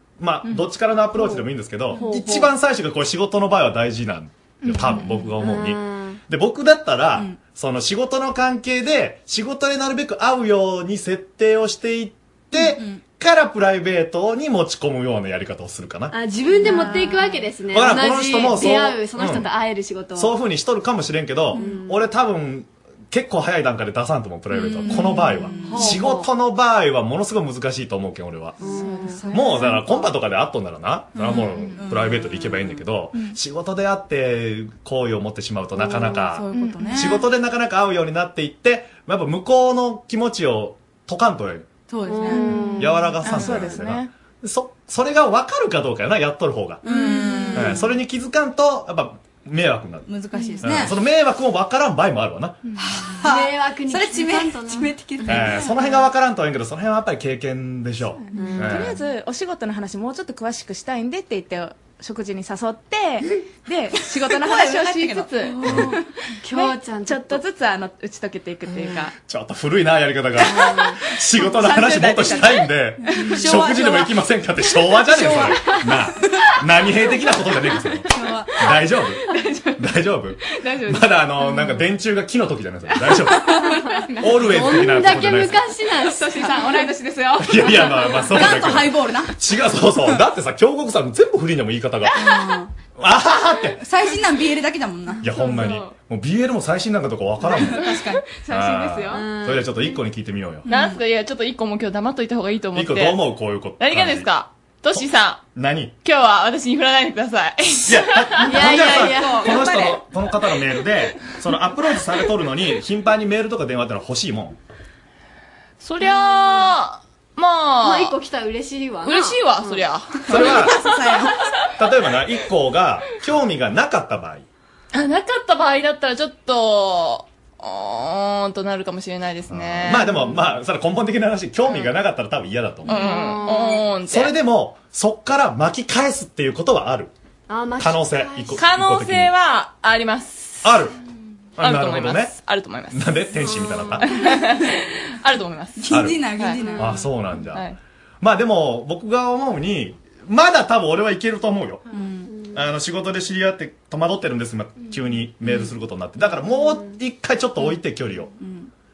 まあどっちからのアプローチでもいいんですけほうど、ほう一番最初がこれ仕事の場合は大事なんよ。多分僕が思うに。で、僕だったら、その仕事の関係で、仕事でなるべく合うように設定をしていって、からプライベートに持ち込むようなやり方をするかな。あ自分で持っていくわけですね。だからこ同のじ人もそう出会う、その人うんと会える仕事を。そういう風にしとるかもしれんけど、俺多分、結構早い段階で出さんと思う、プライベートは。この場合は。仕事の場合はものすごい難しいと思うけん、俺は。もう、だからコンパとかで会っとんならな、それはもう、プライベートで行けばいいんだけど、仕事で会って、好意を持ってしまうとなかなか、そういうことね。仕事でなかなか会うようになっていって、やっぱ向こうの気持ちを解かんとやる。そうですね。柔らかさんとそやうるですね。そ、それが分かるかどうかやな、やっとる方が。うんそれに気づかんと、やっぱ迷惑になる。難しいですうんねそ。の迷惑も分からん場合もあるわな。迷惑にそれ致命、致命的ですえーね。その辺が分からんとは言うけど、その辺はやっぱり経験でしょう。とりあえずお仕事の話もうちょっと詳しくしたいんでって言って食事に誘ってで仕事の話をしつつ今日 ちゃんちょっとずつあの打ち解けていくっていうか、ちょっと古いな、やり方が。仕事の話もっとしたいんで、昭和食事でも行きませんかって昭和じゃねえ昭和それ。なあ何兵的なことじゃねえか、それ。大丈夫大丈夫大丈夫まだあの、なんか電柱が木の時じゃないですか。大丈夫。オールウェイズど的なんとだこけじゃないです昔なんトシさん同い年ですよいやいや、まあまあ、そうだけど。ハイボールな。違う、そうそう。だってさ、京極さん全部フリーでも言い方が。あははって。最新なん BL だけだもんな。いや、ほんまに。もう BL も最新なんかとかわからんもん。確かに。最新ですよあーそれじゃあちょっと一個に聞いてみようよ。なんすかいや、ちょっと一個も今日黙っといた方がいいと思っ一て。個どう思うこういうこと。何がですかトシさん、何い今日は私に振らないでください。い や、いやいやこの人頑張れの、この方のメールで、そのアプローチされとるの に、頻繁にメールとか電話ってのは欲しいもん。そりゃあ、ままああ、一個来たら嬉しいわな。嬉しいわ、そりゃ。それは、例えばな、一個が興味がなかった場合。あなかった場合だったらちょっと、うーんとなるかもしれないですね。まあでも、まあ、それは根本的な話、興味がなかったら多分嫌だとうん、う思う。ん、うーんって。それでも、そっから巻き返すっていうことはある。あ可能性。一個可能性。一個的にはあります。ある。あると思います。あると思います。なんで天使みたいになったあると思 います。あるあ、そうなんじゃ。まあでも、僕が思うに、まだ多分俺はいけると思うよ。あの、仕事で知り合って戸惑ってるんです、今、急にメールすることになって。だからもう一回ちょっと置いて、距離を。